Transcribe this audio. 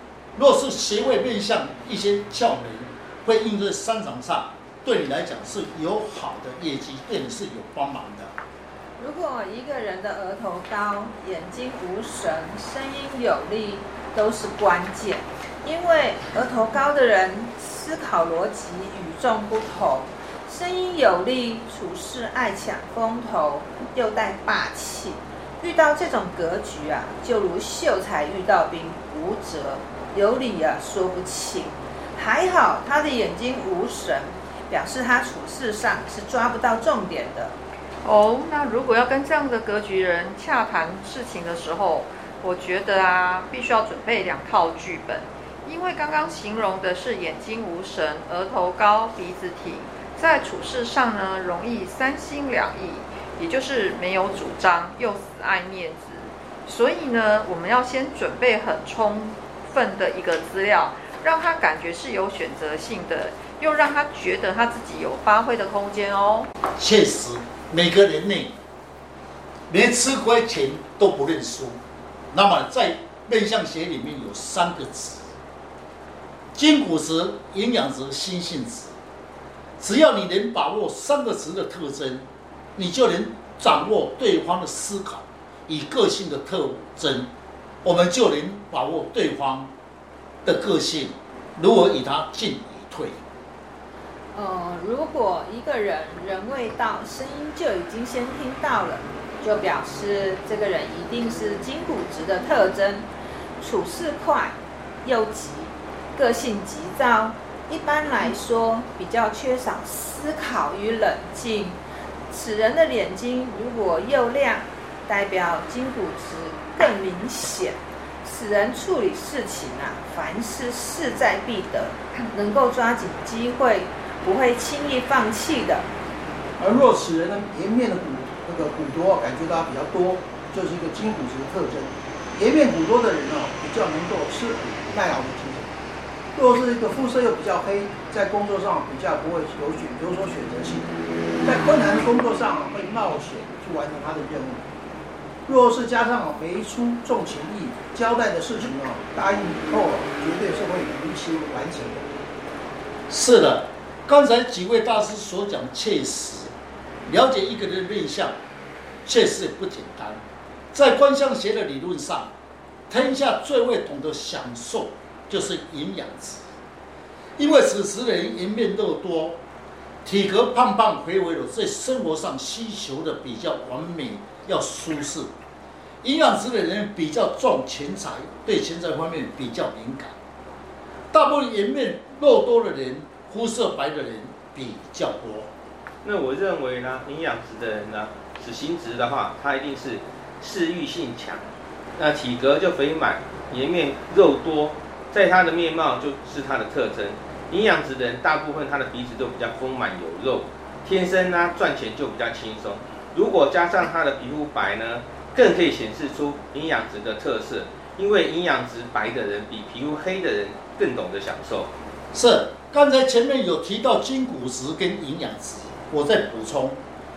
若是学会面向一些窍门，会应用在商场上，对你来讲是有好的业绩，对你是有帮忙的。如果一个人的额头高、眼睛无神、声音有力，都是关键，因为额头高的人思考逻辑与众不同，声音有力，处事爱抢风头，又带霸气。遇到这种格局啊，就如秀才遇到兵，无辙，有理啊说不清。还好他的眼睛无神，表示他处事上是抓不到重点的。哦，那如果要跟这样的格局人洽谈事情的时候，我觉得啊，必须要准备两套剧本。因为刚刚形容的是眼睛无神、额头高、鼻子挺，在处事上呢，容易三心两意，也就是没有主张，又死爱面子。所以呢，我们要先准备很充分的一个资料，让他感觉是有选择性的，又让他觉得他自己有发挥的空间哦。确实，每个人呢，连吃亏钱都不认输。那么在面相学里面有三个值。筋骨质、营养值、心性质，只要你能把握三个值的特征，你就能掌握对方的思考与个性的特征，我们就能把握对方的个性，如何与他进与退。呃，如果一个人人未到，声音就已经先听到了，就表示这个人一定是筋骨质的特征，处事快又急。个性急躁，一般来说比较缺少思考与冷静。此人的眼睛如果又亮，代表筋骨质更明显。此人处理事情啊，凡事势在必得，能够抓紧机会，不会轻易放弃的。而若此人的颜面的骨那个骨多，感觉到比较多，就是一个筋骨质的特征。颜面骨多的人哦，比较能够吃苦耐劳的精神。若是一个肤色又比较黑，在工作上比较不会有选有所选择性，在困难的工作上会冒险去完成他的任务。若是加上眉粗重情义，交代的事情哦，答应以后绝对是会如期完成的。是的，刚才几位大师所讲确实，了解一个人的面相，确实也不简单。在观相学的理论上，天下最为懂得享受。就是营养质，因为此时的人颜面肉多，体格胖胖肥肥的，在生活上需求的比较完美，要舒适。营养值的人比较重钱财，对钱财方面比较敏感。大部分颜面肉多的人，肤色白的人比较多。那我认为呢，营养值的人呢，此行值的话，他一定是嗜欲性强，那体格就肥满，颜面肉多。在他的面貌就是他的特征，营养值的人大部分他的鼻子都比较丰满有肉，天生呢赚钱就比较轻松。如果加上他的皮肤白呢，更可以显示出营养值的特色。因为营养值白的人比皮肤黑的人更懂得享受。是，刚才前面有提到筋骨石跟营养质，我再补充，